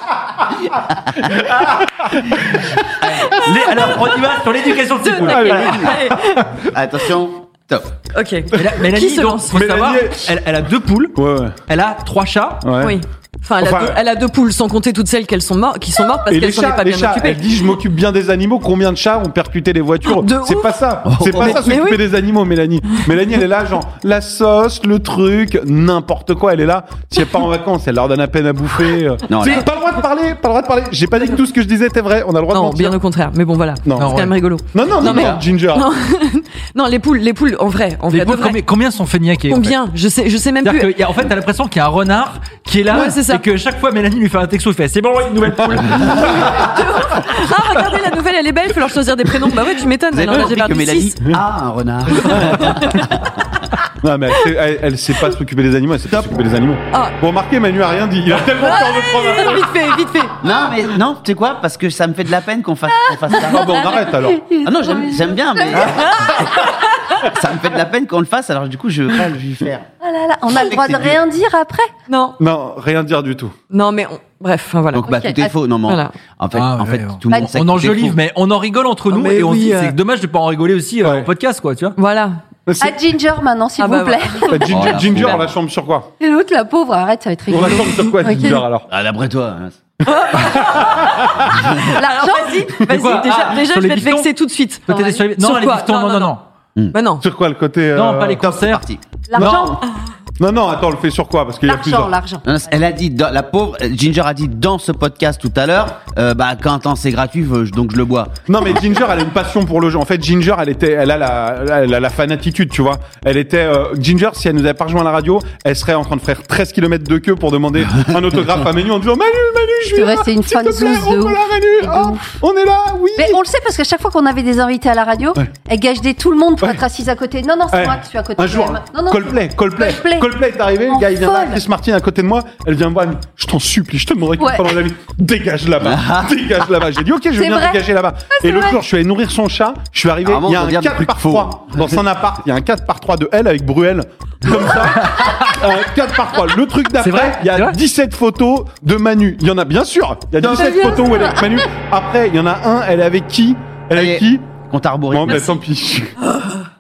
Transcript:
Les- Alors, on y va sur l'éducation de ces poules. Allez, Allez, Attention, top. ok. Méla- Mélanie, Qui se donc, lance faut Mélanie, savoir, elle- elle, elle a deux poules, Bah. Ouais, ouais. elle a trois chats. ouais. Oui. Enfin, elle a, Enfin, deux, elle a deux poules, sans compter toutes celles qu'elles sont mortes, qui sont mortes parce Et les qu'elles sont chats, pas les bien chats, occupées. elle dit je m'occupe bien des animaux. Combien de chats ont percuté les voitures De C'est ouf. pas ça. C'est pas Mais- ça mais s'occuper oui. des animaux, Mélanie. Mélanie, elle est là, genre la sauce, le truc, n'importe quoi. Elle est là. Si elle part en vacances, elle leur donne à peine à bouffer. euh. Non, C'est là- pas le droit de parler. Pas le droit de parler. J'ai pas dit que tout ce que je disais était vrai. On a le droit de Non, mentir. bien au contraire. Mais bon, voilà. Non. C'est quand même Ouais. rigolo. Non, non, non, Non, mais- non, Ginger. Non. non, les poules, les poules, en vrai, en Les vrai, de poules, vrai. combien, combien sont feignaquées en fait Combien Je sais, je sais même C'est-à-dire plus. qu'il y a- en fait, t'as l'impression qu'il y a un renard qui est là Ouais, c'est ça. et que chaque fois Mélanie lui fait un texto, il fait c'est bon, une nouvelle poule. Ah, regardez la nouvelle, elle est belle. Il faut leur choisir des prénoms. Bah ouais, tu m'étonnes. Vous avez Alors là, j'ai compris que perdu Mélanie six. a un renard. Non, mais elle sait, elle, elle sait pas s'occuper des animaux, elle sait pas s'occuper des animaux. Ah. Bon, remarquez, Manu a rien dit. Il a tellement peur de prendre un- Vite fait, vite fait. non, mais non, tu sais quoi Parce que ça me fait de la peine qu'on fasse, qu'on fasse ça. Ah, bon, on arrête alors. Ah non, j'aime j'aime bien, mais. ça me fait de la peine qu'on le fasse, alors du coup, je veux pas lui faire. Ah là là, on a le droit de rien dire après. Non, Non, rien dire du tout. non, mais on- bref, enfin, voilà. Donc, bah, Ok. tout est faux. Non, mais en- Voilà. en fait, Ah, en fait ouais, ouais. tout le monde sait on que tout est enjolive, faux. mais on en rigole entre nous mais et on se oui, dit euh. c'est dommage de pas en rigoler aussi euh, Ouais. en podcast, quoi, tu vois. Voilà. C'est- À Ginger maintenant, s'il Ah bah vous plaît. Bah, Ginger, Oh, la Ginger, pauvre. on la chambre sur quoi Et l'autre, la pauvre, arrête, ça va être On rigolo. la chambre sur quoi, Ok. Ginger alors Ah, d'après toi. hein. L'argent, Vas-y, vas-y, quoi déjà, Ah, déjà sur je vais les te bifetons vexer tout de suite. Peut-être sur les- Non, Sur les quoi bifetons, non, non, non. Bah non. Sur quoi le côté. euh, Non, pas les Top, c'est concerts. parti. l'argent, Non, non, attends, on le fait sur quoi Parce qu'il y a l'argent, plusieurs. l'argent. Non, non, Elle a dit, dans- la pauvre, Ginger a dit dans ce podcast tout à l'heure, euh, bah, quand c'est gratuit, euh, je- donc je le bois. Non, mais Ginger, elle a une passion pour le jeu. En fait, Ginger, elle était, elle a la, elle a la fanatitude, tu vois. Elle était euh, Ginger. Si elle nous avait pas rejoint à la radio, elle serait en train de faire 13 km de queue pour demander un autographe à Manu en disant Manu, Manu, je suis C'est là. vrai, c'est une s'il te fan plaît, zouze de oh, voilà, ouf. Manu, Et de oh, on est là, oui. Mais on le sait parce qu'à chaque fois qu'on avait des invités à la radio, elle gageait tout le monde pour Ouais. être assise à côté. Non, non, c'est Ouais. moi qui suis à côté. Eh, Un quand jour, même. non, non, Coldplay, c'est- Coldplay, Coldplay. Coldplay est arrivé, En le gars il vient là, folle. Chris Martin est à côté de moi, elle vient me voir, elle me dit, je t'en supplie, je te demanderai qu'il Ouais. te parle dans la vie, dégage Ah là-bas, dégage là-bas. J'ai dit, ok, je C'est viens vrai. Ah, dégager là-bas. c'est Et l'autre vrai. jour, je suis allé nourrir son chat, je suis arrivé, Ah, bon, il y a faut un dire des 4 trucs par faux. 3 dans un appart, il y a un 4 par 3 de elle avec Bruel, comme ça, un 4 par 3. Le truc d'après, vrai il y C'est a vrai 17 photos de Manu. Il y en a, bien sûr, il y a 17 photos où elle est avec Manu. Après, il y en a un, elle est avec qui Elle est avec Et- qui Compte à rebours. Bon, ben tant pis.